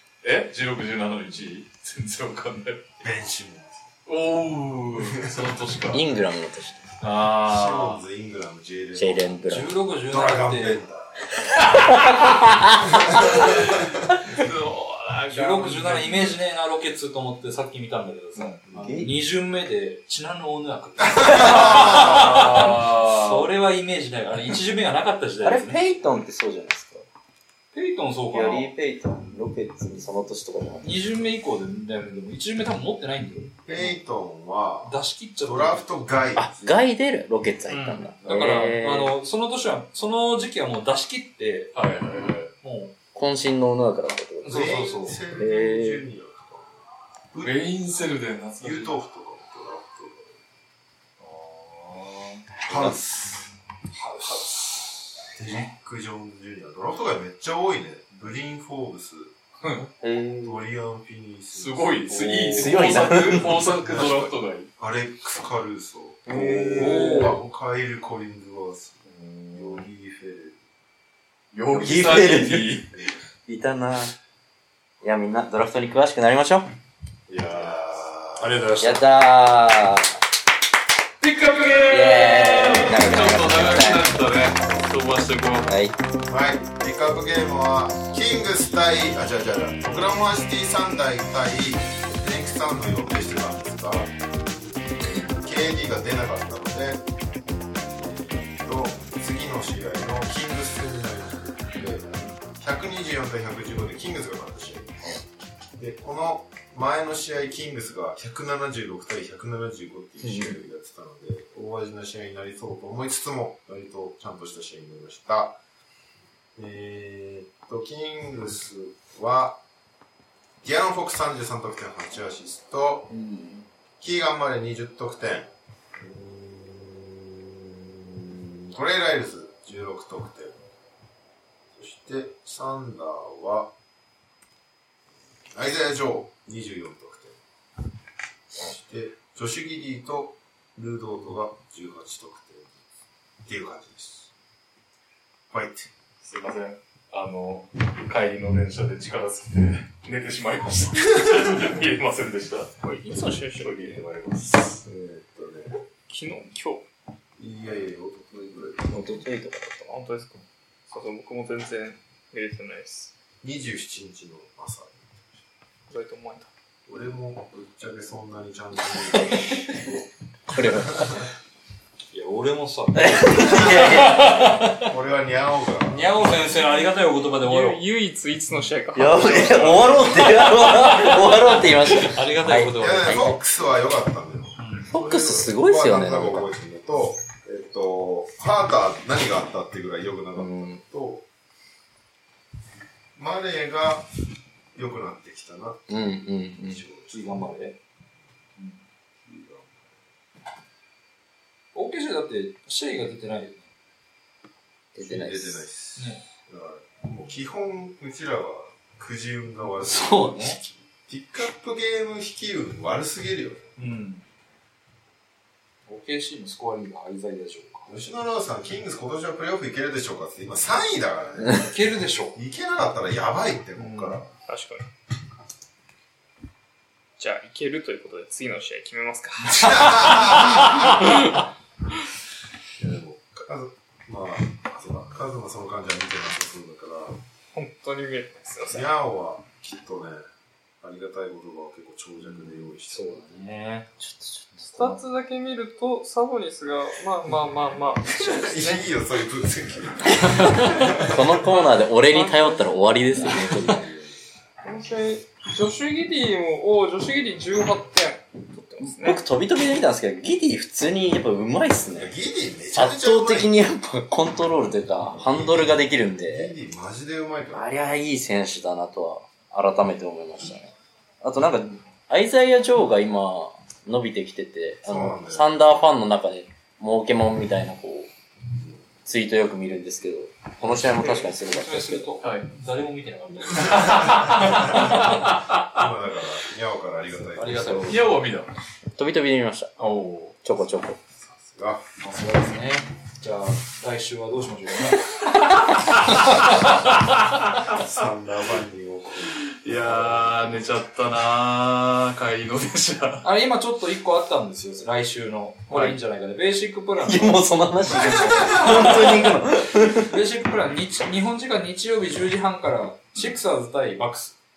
え ?16、17の1位全然わかんない。ベン・シモンズ。おー、その年か。イングラムの年。シモンあズ、イングラム、ジェイレン。ジェイレン・ブラウン。 16、ドラ17ガっン・ベンて、ダー。ー、 16、17イメージねえな、ロケ2と思ってさっき見たんだけどさ、あの二2巡目で、チナの女が来る。あそれはイメージないから、あれ1巡目がなかった時あ代 れ、ですね。ペイトンってそうじゃないですか。ペイトンそうかギャな。リー・ペイトン、ロケッツにその年とかでも。 2巡目以降で、だよねでも1巡目多分持ってないんだよ。ペイトンは、出し切っちゃった。ドラフト外あ、ガイデル、ロケッツ入ったんだ。だから、えーあ、の、その年は、その時期はもう出し切って、ー。はいはいはい。も渾身の女だからってことそうそうそうウェインセルへジュニアとか、ウェインセルデン懐かしいユートーフとかもドラフト外。ハウス。ハウス。デリック・ジョーンズ・ジュニア。ドラフト外めっちゃ多いね。ブリン・フォーブス、へードリアン・フィニース、すごい、すいい、強いな豊作、豊作ドラフトがいい。アレックス・カルーソへー、ー。あカイル・コリンズ・ワース、ヨリー・フェル。ヨギフサェルディ。いたな。いや、みんな、ドラフトに詳しくなりましょう。いやありがとうございましたやったーー。ピックアップゲイエームーイちょっと長くなったね。飛ばしてこう。 はい。はい、ピックアップゲームはキングス対あじゃじゃオクラホマシティサンダー対フェニックスサウンドを予定してたんですが KD が出なかったので、えっと次の試合のキングス戦になりました124対115でキングスが勝った試合でこの前の試合キングスが176対175っていう試合をやってたので、大味な試合になりそうと思いつつも割とちゃんとした試合になりましたえーっと、キングスは、ディアロン・フォックス33得点、8アシスト、キーガン・マレー20得点、うーんトレイ・ライルズ16得点、そしてサンダーは、アイザヤ・ジョー24得点、そしてジョシュ・ギリーとルードートが18得点っていう感じです。ファイト。すいません。あの、帰りの電車で力尽きて寝てしまいました。見えませんでした。いつの収集トイレに参ります。えーっとね、昨日今日いやいや、おとといぐらい。おとといとか本当ですかあと僕も全然見れてないです。 27日の朝。意外と思えた。俺もぶっちゃけそんなにちゃんと見これは。う、いや、俺もさ、ない。俺はにゃおうかにゃお先生のありがたいお言葉で終わろう。唯一いつの試合かやべえ、終わろうって、終わろうって言いました。ありがたいおい言や葉で。いや、フォックスは良かったんだよ。フォックスすごいっすよねなんか覚えてるのと、えっと、ハーター何があったっていうぐらい良くなかったのと、マレーが良くなってきたなってうんうんう印ん。象次頑張れ。OKC だって、シェイが出てないよね。出出ててなないいで。ですねだからもう基本、うちらはくじ運が悪い。そうね。ピックアップゲーム引き運悪すぎるよね。うん。OKC のスコアリングはイザイでしょうか。吉野郎さん、キングス今年はプレーオフいけるでしょうかって今3位だから ね。いけるでしょいけなかったらやばいって、こっから。確かに。じゃあ、いけるということで、次の試合決めますか。いやでも、カズまあ、そうだ、カズマその感じは見てなさそうだか本当に見えてないですよ、ら、ニャオはきっとね、あありがたいことが結構長尺で用意してそうねスタッツだけ見ると、サボニスが、まあまあまあまあ、だ。 いいよ、そういう分析。このコーナーで俺に頼ったら終わりですよね、本当に、ジョシュ・ギディも、おジョシュ・ギディ18点取ってますね。 僕、飛び飛びで見たんですけど、ギディ普通にやっぱ上手いっすギね。ディめちゃめ圧ちゃう倒まい。的にやっぱコントロールというか、ハンドルができるんで、ギディマジでうまいから。ありゃいい選手だなとは、改めて思いましたね。あとなんか、アイザイア・ジョーが今、伸びてきてて、あそうなんだの、よサンダーファンの中で、儲けもんみたいな、こう、ツイートよく見るんですけど、この試合も確かにすごかっ説たで明すすけるど、と、はい誰も見てなかった。今だから、ニャオからありがたい。ありがたいこといや、お見た。飛び飛びで見ました。おおちょこちょこ。 あ、そうですね。じゃあ、来週はどうしましょうか。サンダーバンディを。ー。いやー、寝ちゃったなー、会議の電車。 あれ、今ちょっと一個あったんですよ。来週の。これいいんじゃないかで。ベーシックプラン。 いベや、もうその話でしょ。本当に行くの。ーシックプラン、日、日本時間日曜日10時半から、シクサーズ対バックス。